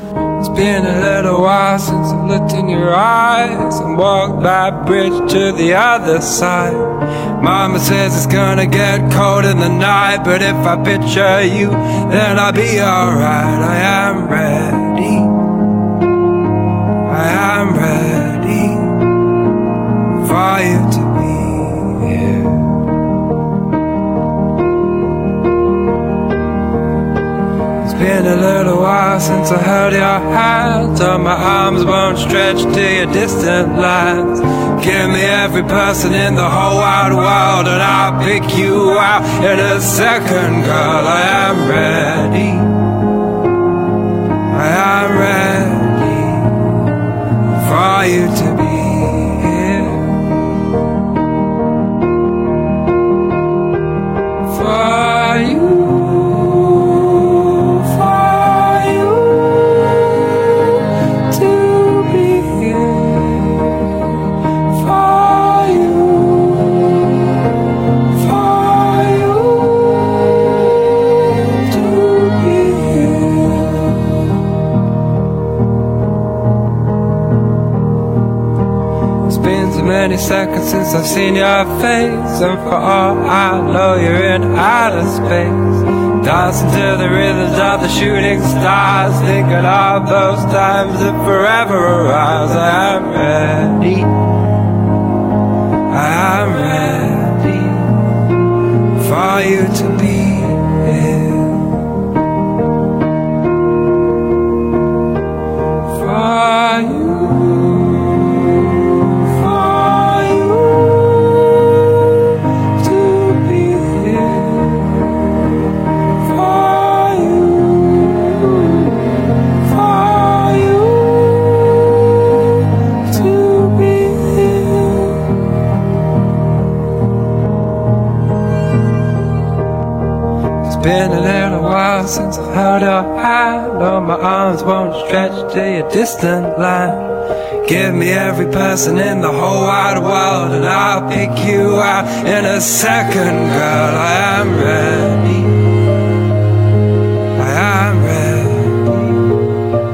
It's been a little while since I looked in your eyes and walked that bridge to the other side. Mama says it's gonna get cold in the night, but if I picture you, then I'll be alright. I am ready. I am ready for you to be here. It's been a little while since I held your hand Though my arms won't stretch to your distant lines Give me every person in the whole wide world And I'll pick you out in a second Girl, I am ready I am ready For you to be here For you for you to be here. For you, for you to be many seconds since I've seen your face. And for all I know, you're in outer space. Dancing to the rhythms of the shooting stars. Thinking of those times that forever arise. I am ready. I am ready for you to be here. For you, for you to be here. For you, for you to be here. It's been a little while since I've held your hand. Oh, my arms won't stretch to your distant line. Give me every person in the whole wide world, and I'll pick you out in a second, girl. I am ready. I am ready